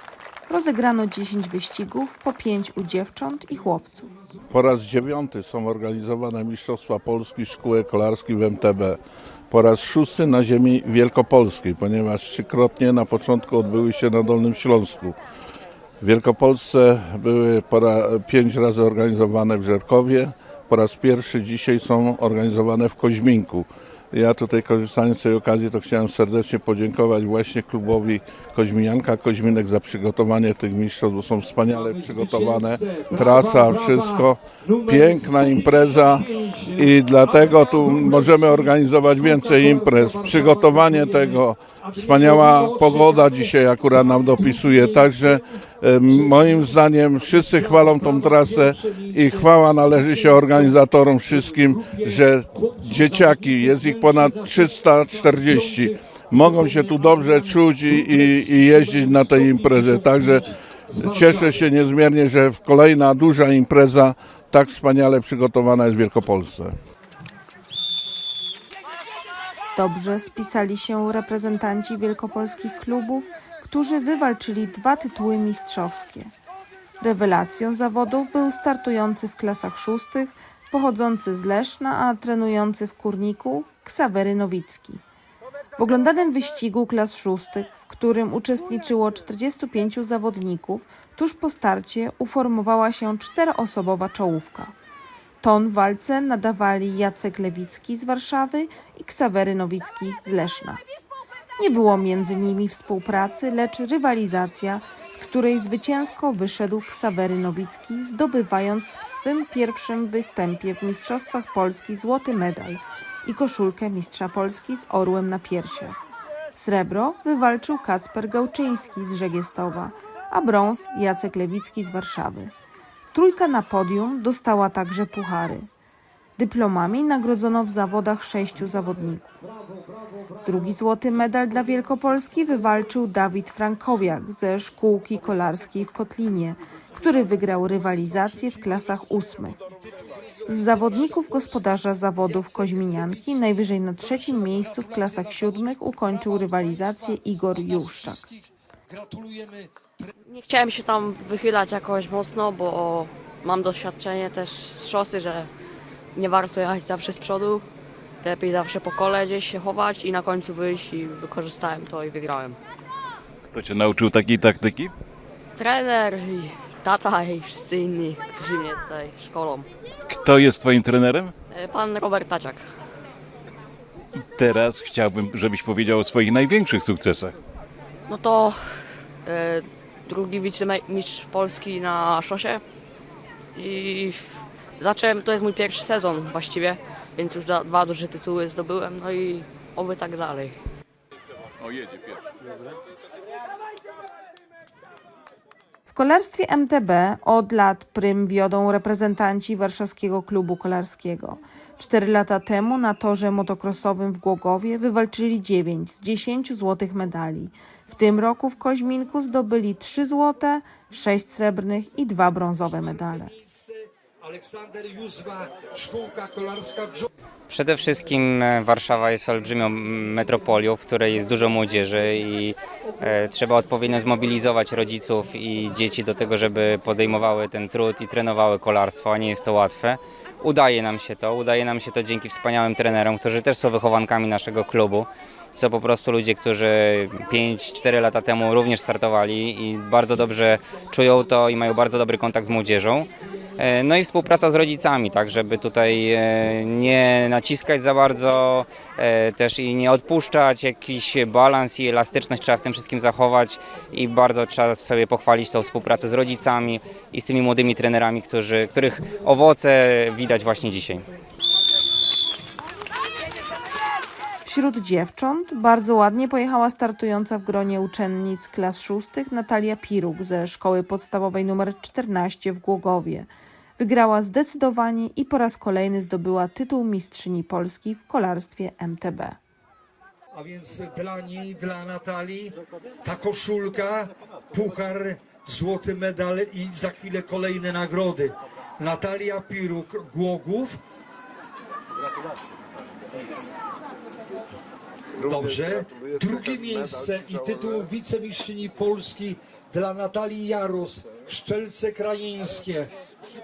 Rozegrano 10 wyścigów, po 5 u dziewcząt i chłopców. Po raz dziewiąty są organizowane Mistrzostwa Polski Szkółek Kolarskich w MTB. Po raz szósty na ziemi wielkopolskiej, ponieważ trzykrotnie na początku odbyły się na Dolnym Śląsku. W Wielkopolsce były pięć razy organizowane w Żerkowie. Po raz pierwszy dzisiaj są organizowane w Koźminku. Ja tutaj korzystając z tej okazji to chciałem serdecznie podziękować właśnie klubowi Koźminianka Koźminek za przygotowanie tych mistrzostw, bo są wspaniale przygotowane. Trasa, wszystko. Piękna impreza i dlatego tu możemy organizować więcej imprez. Przygotowanie tego, wspaniała pogoda dzisiaj akurat nam dopisuje, także em, moim zdaniem wszyscy chwalą tą trasę i chwała należy się organizatorom wszystkim, że dzieciaki, jest ich ponad 340, mogą się tu dobrze czuć i, i, i jeździć na tej imprezie. Także cieszę się niezmiernie, że kolejna duża impreza tak wspaniale przygotowana jest w Wielkopolsce. Dobrze spisali się reprezentanci wielkopolskich klubów, którzy wywalczyli dwa tytuły mistrzowskie. Rewelacją zawodów był startujący w klasach szóstych, pochodzący z Leszna, a trenujący w Kurniku Ksawery Nowicki. W oglądanym wyścigu klas szóstych, w którym uczestniczyło 45 zawodników, tuż po starcie uformowała się czteroosobowa czołówka. Ton walce nadawali Jacek Lewicki z Warszawy i Ksawery Nowicki z Leszna. Nie było między nimi współpracy, lecz rywalizacja, z której zwycięsko wyszedł Ksawery Nowicki, zdobywając w swym pierwszym występie w Mistrzostwach Polski złoty medal i koszulkę mistrza Polski z orłem na piersiach. Srebro wywalczył Kacper Gałczyński z Żegiestowa, a brąz Jacek Lewicki z Warszawy. Trójka na podium dostała także puchary. Dyplomami nagrodzono w zawodach sześciu zawodników. Drugi złoty medal dla Wielkopolski wywalczył Dawid Frankowiak ze szkółki kolarskiej w Kotlinie, który wygrał rywalizację w klasach ósmych. Z zawodników gospodarza zawodów Koźminianki najwyżej na trzecim miejscu w klasach siódmych ukończył rywalizację Igor Juszczak. Nie chciałem się tam wychylać jakoś mocno, bo mam doświadczenie też z szosy, że nie warto jechać zawsze z przodu. Lepiej zawsze po kole gdzieś się chować i na końcu wyjść i wykorzystałem to i wygrałem. Kto cię nauczył takiej taktyki? Trener i tata i wszyscy inni, którzy mnie tutaj szkolą. Kto jest twoim trenerem? E, Pan Robert Taciak. Teraz chciałbym, żebyś powiedział o swoich największych sukcesach. No to e, drugi wicemistrz Polski na szosie i zacząłem, to jest mój pierwszy sezon właściwie, więc już dwa duże tytuły zdobyłem, no i oby tak dalej. O, jedzie pierwszy. W kolarstwie MTB od lat prym wiodą reprezentanci warszawskiego klubu kolarskiego. Cztery lata temu na torze motokrosowym w Głogowie wywalczyli 9 z 10 złotych medali. W tym roku w Koźminku zdobyli 3 złote, 6 srebrnych i 2 brązowe medale. Aleksander Józwa, szkółka kolarska Dżo- Przede wszystkim e, Warszawa jest olbrzymią metropolią, w której jest dużo młodzieży i e, trzeba odpowiednio zmobilizować rodziców i dzieci do tego, żeby podejmowały ten trud i trenowały kolarstwo, a nie jest to łatwe. Udaje nam się to, udaje nam się to dzięki wspaniałym trenerom, którzy też są wychowankami naszego klubu. Są po prostu ludzie, którzy 5-4 lata temu również startowali i bardzo dobrze czują to i mają bardzo dobry kontakt z młodzieżą. E, No i współpraca z rodzicami, tak, żeby tutaj e, nie naciskać za bardzo, e, też i nie odpuszczać, jakiś balans i elastyczność trzeba w tym wszystkim zachować i bardzo trzeba sobie pochwalić tą współpracę z rodzicami i z tymi młodymi trenerami, którzy, których owoce widać właśnie dzisiaj. Wśród dziewcząt bardzo ładnie pojechała startująca w gronie uczennic klas szóstych Natalia Piruk ze szkoły podstawowej nr 14 w Głogowie. Wygrała zdecydowanie i po raz kolejny zdobyła tytuł mistrzyni Polski w kolarstwie MTB. A więc dla niej, dla Natalii, ta koszulka, puchar, złoty medal i za chwilę kolejne nagrody. Natalia Piruk, Głogów, Dobrze. Drugie miejsce i tytuł wicemistrzyni Polski dla Natalii Jarus, Szczelce Krajeńskie.